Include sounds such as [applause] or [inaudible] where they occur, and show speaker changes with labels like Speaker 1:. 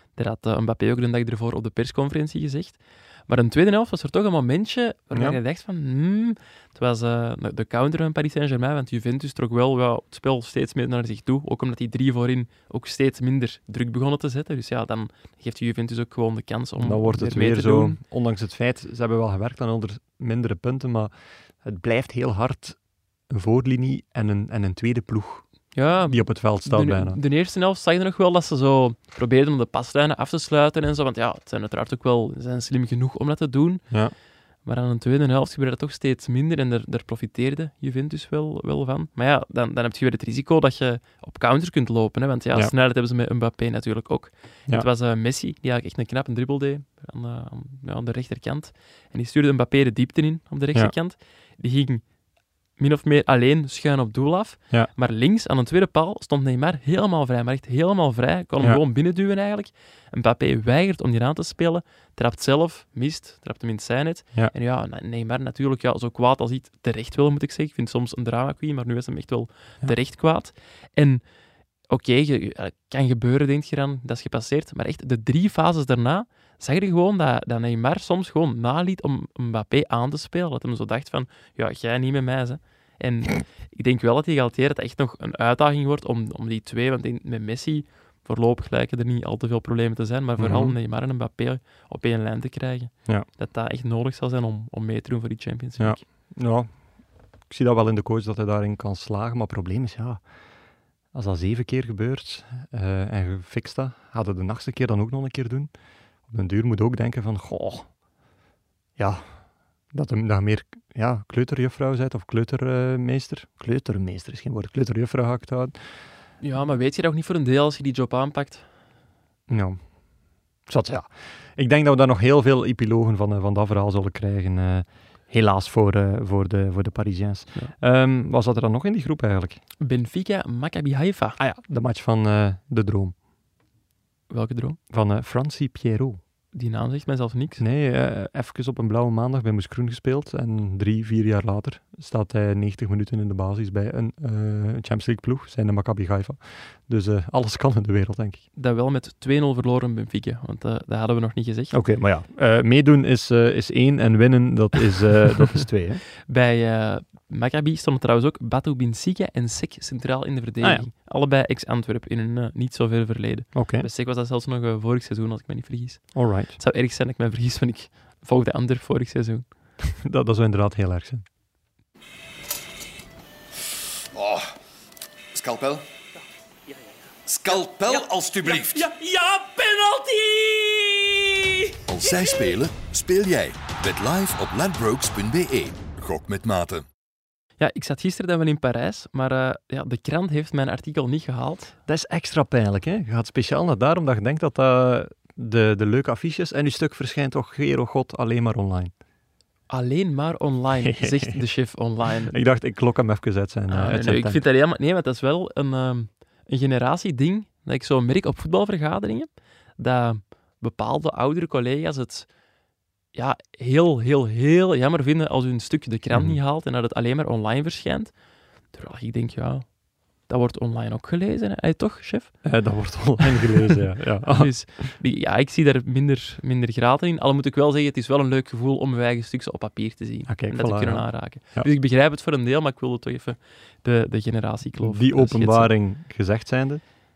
Speaker 1: Dat had uh, Mbappé ook de dag ervoor op de persconferentie gezegd. Maar in de tweede helft was er toch een momentje waarbij
Speaker 2: Ja.
Speaker 1: je dacht van, hmm, het was eh, de counter van Paris Saint-Germain, want Juventus trok wel ja, het spel steeds meer naar zich toe, ook omdat die drie voorin ook steeds minder druk begonnen te zetten. Dus ja, dan geeft Juventus ook gewoon de kans om
Speaker 2: dan wordt het weer zo,
Speaker 1: doen.
Speaker 2: ondanks het feit, ze hebben wel gewerkt aan onder mindere punten, maar het blijft heel hard een voorlinie en een, en een tweede ploeg
Speaker 1: Ja,
Speaker 2: die op het veld staat
Speaker 1: de,
Speaker 2: bijna.
Speaker 1: De eerste helft zag je nog wel dat ze zo probeerden om de paslijnen af te sluiten en zo. Want ja, het zijn uiteraard ook wel ze zijn slim genoeg om dat te doen.
Speaker 2: Ja.
Speaker 1: Maar aan de tweede helft gebeurde dat toch steeds minder en daar, daar profiteerde Juventus wel, wel van. Maar ja, dan, dan heb je weer het risico dat je op counters kunt lopen. Hè? Want ja,
Speaker 2: Ja.
Speaker 1: snelheid hebben ze met Mbappé natuurlijk ook.
Speaker 2: Ja.
Speaker 1: Het was eh, Messi die eigenlijk echt een knappe dribbel deed aan de, aan de rechterkant. En die stuurde Mbappé de diepte in op de rechterkant. Die ging min of meer alleen schuin op doel af.
Speaker 2: Ja.
Speaker 1: Maar links aan de tweede paal stond Neymar helemaal vrij. Maar echt helemaal vrij. Kon hem
Speaker 2: Ja.
Speaker 1: gewoon binnenduwen eigenlijk. Mbappé weigert om die aan te spelen. Trapt zelf, mist, trapt hem in het zijnet.
Speaker 2: Ja.
Speaker 1: En ja, Neymar natuurlijk ja, zo kwaad als iets terecht wil, moet ik zeggen. Ik vind soms een drama queen, maar nu is hem echt wel terecht kwaad. En oké, je- eh, kan gebeuren, denk je dan, dat is gepasseerd. Maar echt, de drie fases daarna zag je gewoon dat, dat Neymar soms gewoon naliet om Mbappé aan te spelen. Dat hem zo dacht van, ja, jij niet met mij, hè. En ik denk wel dat die Galtier het echt nog een uitdaging wordt om, om die twee, want met Messi voorlopig lijken er niet al te veel problemen te zijn, maar vooral
Speaker 2: Mhm.
Speaker 1: Neymar en Mbappé op één lijn te krijgen.
Speaker 2: Ja.
Speaker 1: Dat dat echt nodig zal zijn om, om mee te doen voor die Champions. League.
Speaker 2: Ja, ik zie dat wel in de coach dat hij daarin kan slagen. Maar het probleem is, ja, als dat zeven keer gebeurt eh, en je fixt dat, gaat het de nachtste keer dan ook nog een keer doen. Op den duur moet je ook denken van, goh, ja, dat dat je meer ja, kleuterjuffrouw bent of kleutermeester. Kleutermeester is geen woord, kleuterjuffrouw ga ik het houden.
Speaker 1: Ja, maar weet je dat ook niet voor een deel als je die job aanpakt?
Speaker 2: Ja. Zat, ja. Ik denk dat we daar nog heel veel epilogen van, eh, van dat verhaal zullen krijgen. eh, helaas voor, eh, voor, de, voor de Parisiens.
Speaker 1: Ja.
Speaker 2: Ehm, wat zat er dan nog in die groep eigenlijk?
Speaker 1: Benfica, Maccabi Haifa.
Speaker 2: Ah ja, de match van de droom.
Speaker 1: Welke droom?
Speaker 2: Van eh Francie Pierrot.
Speaker 1: Die naam zegt mij zelf niks.
Speaker 2: Nee, eh even op een blauwe maandag bij Moes Kroen gespeeld. En drie, vier jaar later staat hij 90 minuten in de basis bij een eh, Champions League ploeg. Zijn de Maccabi Haifa. Dus eh, alles kan in de wereld, denk ik.
Speaker 1: Dat wel met 2-0 verloren Benfica, want dat hadden we nog niet gezegd.
Speaker 2: Oké, maar ja. meedoen is, is één en winnen, dat is, [laughs] dat is twee. Hè?
Speaker 1: Bij Maccabi stonden trouwens ook Batu Binsika en Sek centraal in de verdediging. Allebei ex-Antwerp in een niet zo ver verleden.
Speaker 2: Oké,
Speaker 1: Bij Sek was dat zelfs nog vorig seizoen, als ik me niet vergis. Het zou erg zijn dat ik me vergis, want ik volgde Antwerp vorig seizoen. [laughs]
Speaker 2: Dat, dat zou inderdaad heel erg zijn.
Speaker 3: Oh, scalpel? Scalpel, alstublieft.
Speaker 4: Ja, ja, penalty!
Speaker 3: Als zij spelen, speel jij. Bet live op ladbrokes.be. Gok met mate.
Speaker 1: Ja, ik zat gisteren dan wel in Parijs, maar eh, ja, de krant heeft mijn artikel niet gehaald.
Speaker 2: Dat is extra pijnlijk, hè? Je gaat speciaal naar daar, omdat je denkt dat dat de, de leuke affiches... En je stuk verschijnt toch, Gero God, alleen maar online.
Speaker 1: Alleen maar online, [laughs] zegt de chef online.
Speaker 2: Ik dacht, ik klok hem even uit zijn, eh,
Speaker 1: Ah,
Speaker 2: uit
Speaker 1: nee, ik vind dat helemaal... Nee, maar dat is wel een, ehm een generatieding dat ik zo merk op voetbalvergaderingen, dat bepaalde oudere collega's het ja, heel, heel, heel jammer vinden als hun stuk de krant
Speaker 2: Mhm.
Speaker 1: niet haalt en dat het alleen maar online verschijnt. Terwijl ik denk, ja, dat wordt online ook gelezen, hè? Hey, toch, chef?
Speaker 2: Eh, dat wordt [laughs] online gelezen, ja. ja. [laughs]
Speaker 1: Dus ja, ik zie daar minder, minder graten in. Al moet ik wel zeggen, het is wel een leuk gevoel om mijn eigen stukjes op papier te zien.
Speaker 2: Ah, kijk,
Speaker 1: en dat te
Speaker 2: voilà,
Speaker 1: kunnen
Speaker 2: ja.
Speaker 1: aanraken.
Speaker 2: Ja.
Speaker 1: Dus ik begrijp het voor een deel, maar ik wilde toch even de, de generatiekloof
Speaker 2: Die
Speaker 1: schetsen.
Speaker 2: openbaring gezegd zijnde.